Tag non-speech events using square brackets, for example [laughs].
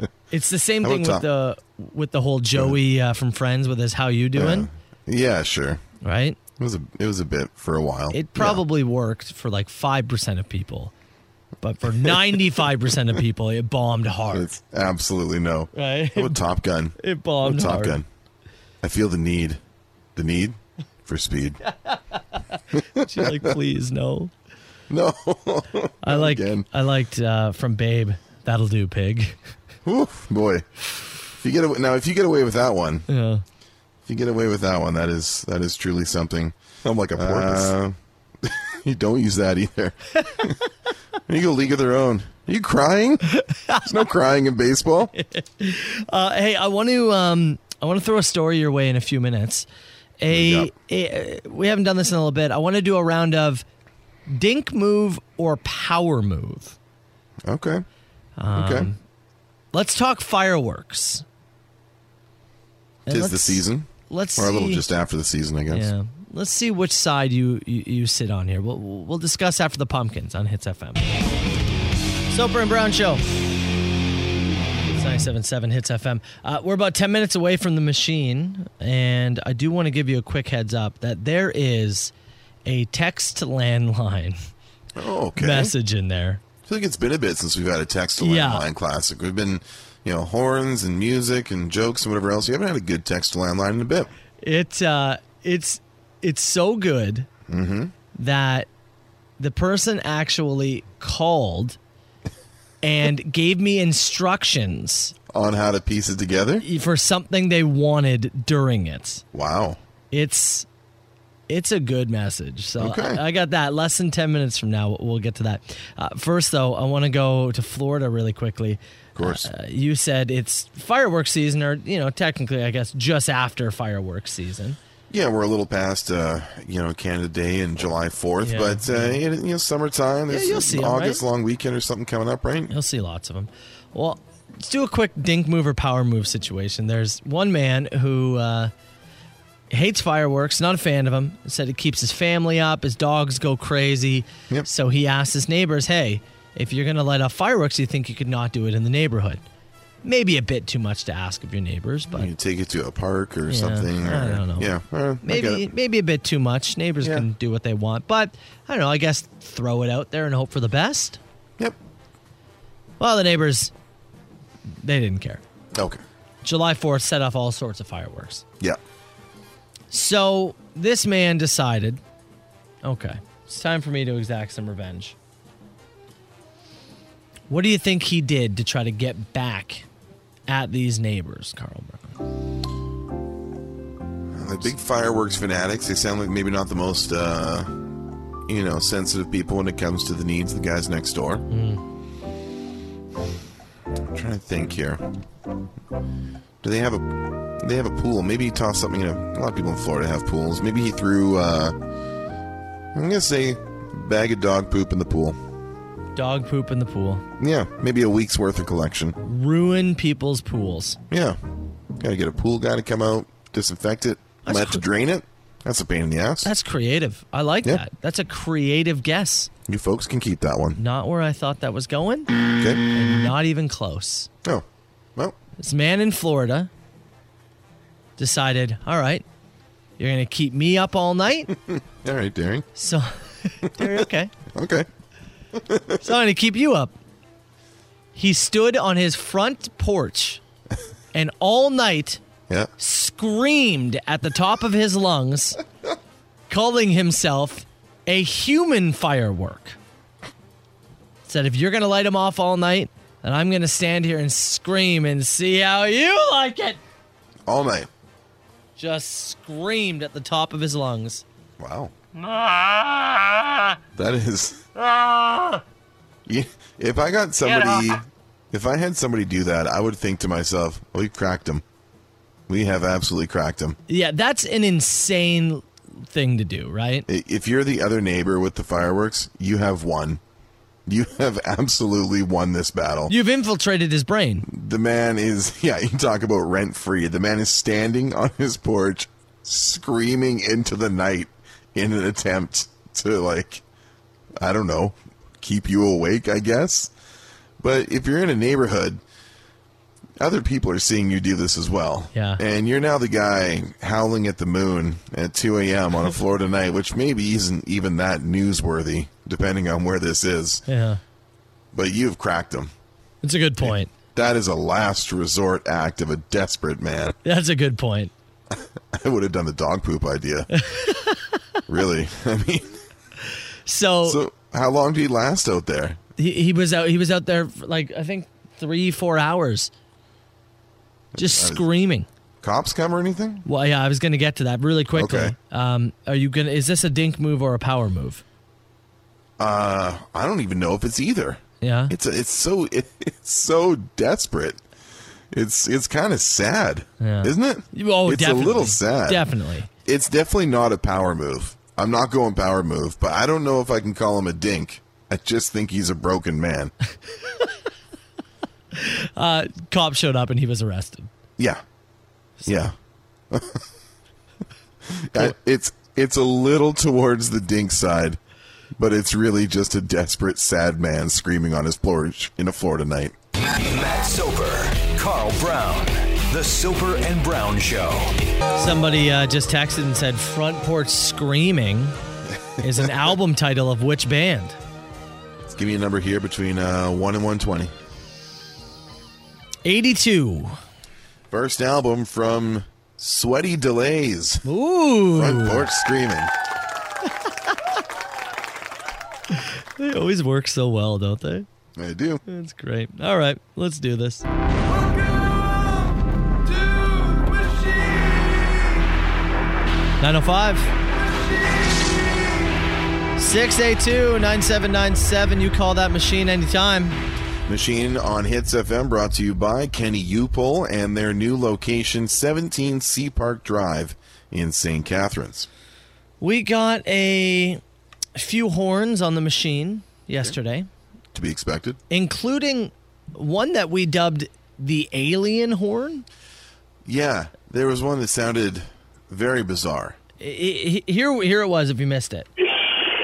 It's the same How thing with about the with the whole Joey uh, from Friends with his "How you doing?" Uh, Yeah, sure. Right? It was a it was a bit for a while. It probably worked for like five percent of people, but for ninety five percent of people, it bombed Yeah. hard. It's absolutely no. Right? What Top Gun? [laughs] It bombed Top hard. Gun? I feel the need, the need for [laughs] speed. She's like, please no. No, [laughs] I like again. I liked uh, from Babe. That'll do, pig. Oof, boy. If you get away, now, if you get away with that one, Yeah. if you get away with that one, that is that is truly something. I'm like a porpoise. Uh, [laughs] you don't use that [laughs] either. you go League of Their Own. Are you crying? There's no crying in baseball. [laughs] Uh, hey, I want to um, I want to throw a story your way in a few minutes. A, What a- uh, we haven't done this in a little bit. I want to do a round of dink move or power move. Okay. Um, okay. Let's talk fireworks. And Tis the let's- season, Let's or a see, little just after the season, I guess. yeah. Let's see which side you, you you sit on here. We'll we'll discuss after the pumpkins on Hits FM. Soper and Brown Show. It's 977 Hits FM. Uh, we're about 10 minutes away from the machine, and I do want to give you a quick heads up that there is a text landline [laughs] Oh, okay. message in there. I feel like it's been a bit since we've had a text to Yeah. landline classic. We've been, you know, horns and music and jokes and whatever else. You haven't had a good text to landline in a bit. It uh, it's it's so good that the person actually called and gave me instructions On how to piece it together. for something they wanted during it. Wow. It's it's a good message. So Okay. I, I got that. Less than ten minutes from now, we'll get to that. Uh, first, though, I want to go to Florida really quickly. Of course. you said it's fireworks season, or you know, technically, I guess just after fireworks season. Yeah, we're a little past, uh, you know, Canada Day and July Fourth, Yeah. Mm-hmm. but uh, you know, summertime. There's you'll see an 'em, right? August long weekend or something coming up, right? You'll see lots of them. Well, let's do a quick dink move or power move situation. There's one man who uh, hates fireworks, not a fan of them. Said it keeps his family up, his dogs go crazy. Yep. So he asked his neighbors, "Hey, if you're gonna light off fireworks, do you think you could not do it in the neighborhood?" Maybe a bit too much to ask of your neighbors, but You take it to a park or something. Or, I don't know. Yeah, uh, I get maybe it. maybe a bit too much. Neighbors Yeah. can do what they want, but I don't know. I guess throw it out there and hope for the best. Yep. Well, the neighbors, they didn't care. Okay. July 4th set off all sorts of fireworks. Yeah. So this man decided, okay, it's time for me to exact some revenge. What do you think he did to try to get back at these neighbors, Carl Brown? The big fireworks fanatics, they sound like maybe not the most, uh, you know, sensitive people when it comes to the needs of the guys next door. I'm trying to think here. Do they have a? They have a pool. Maybe he tossed something. in a, a lot of people in Florida have pools. Maybe he threw. Uh, I'm gonna say, bag of dog poop in the pool. Dog poop in the pool. Yeah, maybe a week's worth of collection. Ruin people's pools. Yeah, gotta get a pool guy to come out, disinfect it, That's might have to cr- drain it. That's a pain in the ass. That's creative. I like Yeah. that. That's a creative guess. you folks can keep that one. Not where I thought that was going. Okay. Not even close. Oh, well, This man in Florida decided, all right, you're going to keep me up all night. all right, Darren. So, [laughs] okay. Okay. So I'm going to keep you up. He stood on his front porch and all night Yeah. screamed at the top of his lungs, calling himself a human firework. Said, if you're going to light him off all night, then I'm going to stand here and scream and see how you like it. All night. Just screamed at the top of his lungs. Wow. That is. Yeah, if I got somebody, if I had somebody do that, I would think to myself, "We cracked him. We have absolutely cracked him." Yeah, that's an insane thing to do, right? I- If you're the other neighbor with the fireworks, you have won. You have absolutely won this battle. You've infiltrated his brain. the man is, [laughs] yeah, you talk about rent free. The man is standing on his porch, screaming into the night in an attempt to, like, I don't know, keep you awake, I guess. But if you're in a neighborhood, other people are seeing you do this as well. Yeah. And you're now the guy howling at the moon at 2 a.m. on a Florida night, which maybe isn't even that newsworthy, depending on where this is. Yeah. But you've cracked him. That's a good point. That is a last resort act of a desperate man. [laughs] That's a good point. I would have done the dog poop [laughs] idea. really? I mean, So, so how long did he last out there? he, he was out he was out there for like I think 3 4 hours. Just screaming. Cops come or anything? Well, yeah, I was going to get to that really quickly. Okay. Um are you going to is this a dink move or a power move? I don't even know if it's either. Yeah. It's a, it's so [laughs] it, it's so desperate. It's it's kind of sad, Yeah. isn't it? oh, it's definitely. a little sad. Definitely. It's definitely not a power move. I'm not going power move, but I don't know if I can call him a dink. I just think he's a broken man. Uh, Cop showed up and he was arrested. Yeah. Yeah. [laughs] I- it's it's a little towards the dink side, but it's really just a desperate sad man screaming on his porch in a Florida night. Matt Soper, Carl Brown, The Soper and Brown Show. Somebody uh, just texted and said front porch screaming is an album title of which band? Let's give me a number here between uh, 1 and 120. 82. First album from Sweaty Delays. Ooh. Front porch screaming. They always work so well, don't they? I do. That's great. All right, let's do this. Nine oh five. 682-9797. You call that machine anytime. Machine on Hits FM brought to you by Kenny Upol and their new location, 17 Sea Park Drive in St. Catharines. We got a few horns on the machine yesterday, To be expected. including one that we dubbed the alien horn. Yeah, there was one that sounded very bizarre. I- I- Here, here it was. If you missed it,